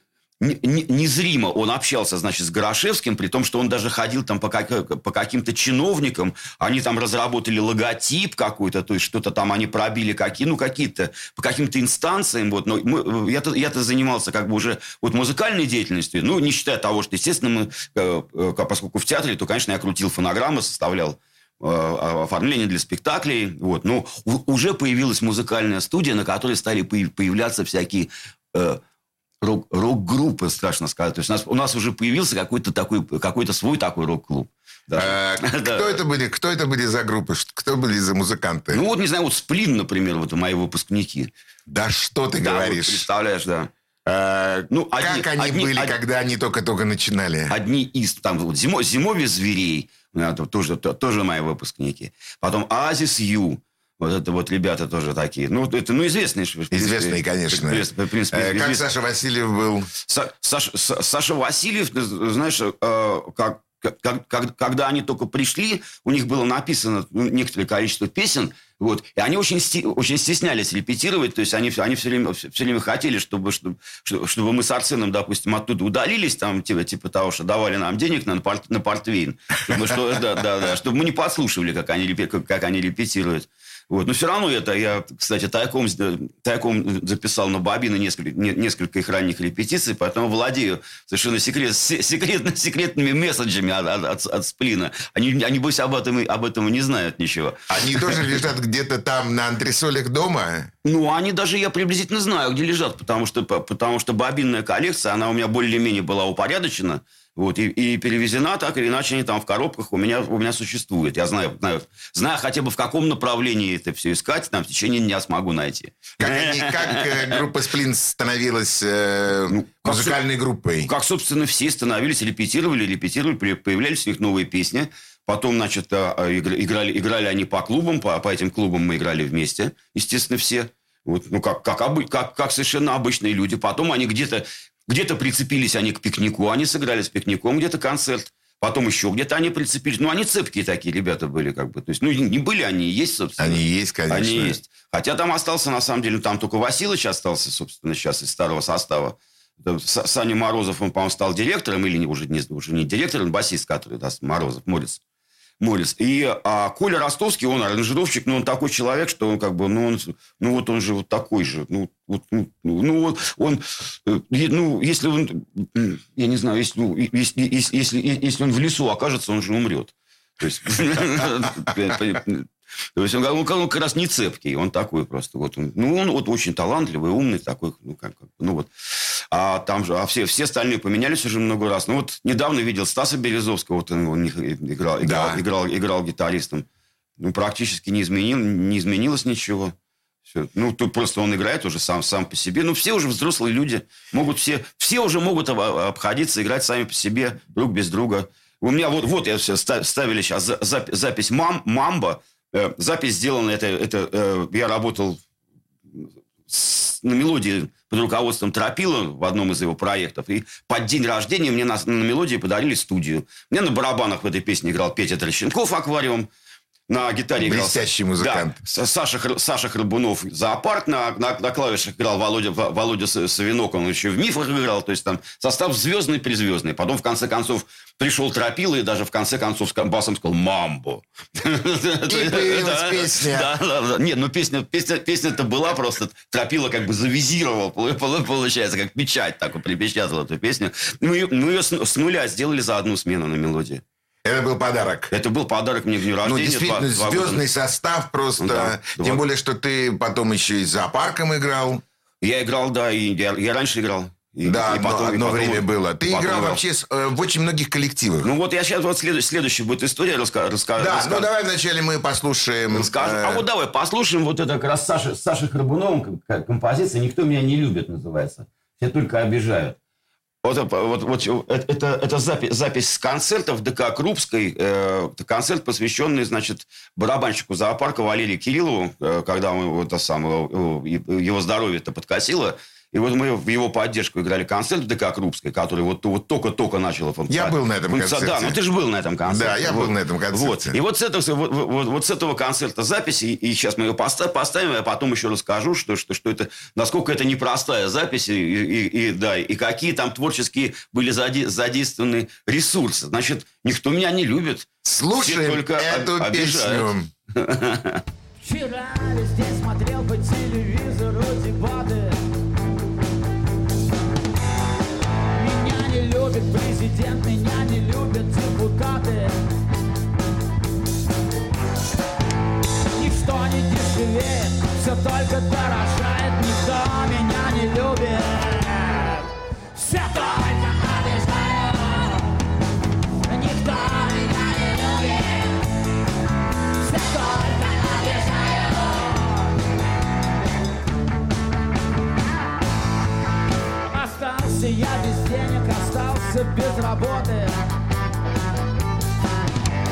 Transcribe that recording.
незримо он общался, значит, с Горошевским, при том, что он даже ходил там по, как- по каким-то чиновникам, они там разработали логотип какой-то, то есть что-то там они пробили, какие, ну, какие-то, по каким-то инстанциям, вот, но мы- я-то, я-то занимался как бы уже вот музыкальной деятельностью, ну, не считая того, что, естественно, мы, э, э, поскольку в театре, то, конечно, я крутил фонограммы, составлял э, оформление для спектаклей. Вот. Но уже появилась музыкальная студия, на которой стали появ- появляться всякие э, рок- рок-группы, страшно сказать. То есть у нас, у нас уже появился какой-то такой, какой-то свой такой рок-клуб. даже. А, Да. Кто это были? Кто это были за группы? Кто были за музыканты? Ну вот, не знаю, вот Сплин, например, вот мои выпускники. да что ты Да, вот говоришь? представляешь, да. А, Ну, одни- как они одни- были, од- когда они только-только начинали? Одни из, там, вот, зимо, «Зимовье зверей», тоже, то- тоже мои выпускники. Потом «Оазис Ю», вот это вот ребята тоже такие. Ну, это, ну, известные. принципе, Известные, конечно. в принципе, Э, Как известные. Саша Васильев был? Са- Саш- Са- Саша Васильев, знаешь, э, как, как- как- когда они только пришли, у них было написано ну, некоторое количество песен, вот, и они очень, сти- очень стеснялись репетировать, то есть они, они все, время, все время хотели, чтобы, чтобы, что- чтобы мы с Арсеном, допустим, оттуда удалились, там, типа, типа того, что давали нам денег на, порт- на портвейн, чтобы, что, да, да, да, чтобы мы не подслушивали, как они, как они репетируют. Вот. Но все равно это я, кстати, тайком, тайком записал на бобины несколько, не- несколько их ранних репетиций, поэтому владею совершенно секрет, се- секретно, секретными месседжами от, от, от- сплина. Они, они больше об этом, об этом не знают ничего. Они тоже лежат где-то там на антресолях дома? Ну, они даже, я приблизительно знаю, где лежат, потому что, потому что бобинная коллекция, она у меня более-менее была упорядочена, вот, и, и перевезена так или иначе, они там в коробках у меня, у меня существуют. Я знаю, знаю, знаю хотя бы в каком направлении это все искать, там в течение дня смогу найти. Как, они, как э, группа Сплин становилась э, Ну, как музыкальной группой? Как, собственно, все становились, репетировали, репетировали, появлялись у них новые песни. Потом, значит, а, а, игр- играли, играли они по клубам, по, по этим клубам мы играли вместе, естественно, все. Вот, ну, как, как, как, как совершенно обычные люди. Потом они где-то где прицепились они к пикнику, они сыграли с пикником где-то концерт. Потом еще где-то они прицепились. Ну, они цепкие такие ребята были, как бы. То есть, ну, не были они, есть, собственно. Они есть, конечно. Они есть. Хотя там остался, на самом деле, там только Василыч остался, собственно, сейчас из старого состава. Саня Морозов, он, по-моему, стал директором, или уже не, уже не директором, басист, который, да, Морозов, Морец. Морец. И а, Коля Ростовский, он аранжировщик, но он такой человек, что он как бы, ну, он, ну вот он же вот такой же. Ну, вот, ну, ну, вот он, э, ну, если он, я не знаю, если, ну, если, если, если, если он в лесу окажется, он же умрет. То есть, то есть он, он, он как раз не цепкий, он такой просто. Вот он, ну, он вот очень талантливый, умный такой, ну, как, как, ну, вот. А там же, а все, все остальные поменялись уже много раз. Ну, вот недавно видел Стаса Березовского, вот он, них играл, играл, Да. играл, играл гитаристом. Ну, практически не, изменил, не изменилось ничего. Всё. Ну, тут просто он играет уже сам, сам по себе. Ну, все уже взрослые люди. Могут все, все уже могут об- обходиться, играть сами по себе, друг без друга. У меня вот, вот я все ста- ставили сейчас за- запи- запись мам, «Мамба». Э, запись сделана, это, это э, я работал с- на мелодии под руководством Тропила в одном из его проектов. И под день рождения мне на, на мелодии подарили студию. Мне на барабанах в этой песне играл Петя Трощенков «Аквариум». На гитаре играл... Блестящий музыкант. Да, Саша, Саша Храбунов «Зоопарк». На, на, на клавишах играл Володя, Во- Володя Савинок. Он еще в «Мифах» играл. То есть там состав звездный-призвездный. Потом, в конце концов, пришел Тропила и даже в конце концов с басом сказал «Мамбо». И появилась песня. Да, да, да. Нет, ну песня, песня, песня-то была просто... Тропила как бы завизировал, пол- пол- получается, как печать так припечатал эту песню. Мы ее, мы ее с нуля сделали за одну смену на мелодии. Это был подарок. Это был подарок мне к дню Ну, рождения. действительно, два- два звездный состав просто. Да, Тем два- более, что ты потом еще и с зоопарком играл. Я играл, да, и я, я раньше играл. И- да, и одно, потом- и одно потом- время было. Ты потом играл вообще с- э, в очень многих коллективах. Ну вот я сейчас вот следующая, следующая будет история раска, раска- да, раска- ну давай вначале мы послушаем. э, А вот давай послушаем вот это как раз Саши, Саши Храбуновым композиция «Никто меня не любит» называется. Все только обижают. Вот, это- вот, вот это, это, это запись, запись с концерта в ДК Крупской. э, концерт, посвященный, значит, барабанщику зоопарка Валерию Кириллову, э, когда мы, вот, это самое, его здоровье-то подкосило. И вот мы в его поддержку играли концерт в ДК Крупской, который вот, вот только-только начал функционировать. Я был на этом концерте. Да, ну ты же был на этом концерте. Да, я был на этом концерте. Вот. И вот с, этого, вот, вот- вот с этого концерта записи, и, сейчас мы ее поста- поставим, я потом еще расскажу, что, что, что это, насколько это непростая запись, и, и- и- да, и какие там творческие были зади- задействованы ресурсы. Значит, никто меня не любит. Все Слушаем только эту об- песню. Вчера везде смотрел президент, меня не любят депутаты. Ничто не дешевеет, все только дорожает Никто меня не любит. Все только обижают Никто меня не любит. Все только обижают. Остался я без остался без работы.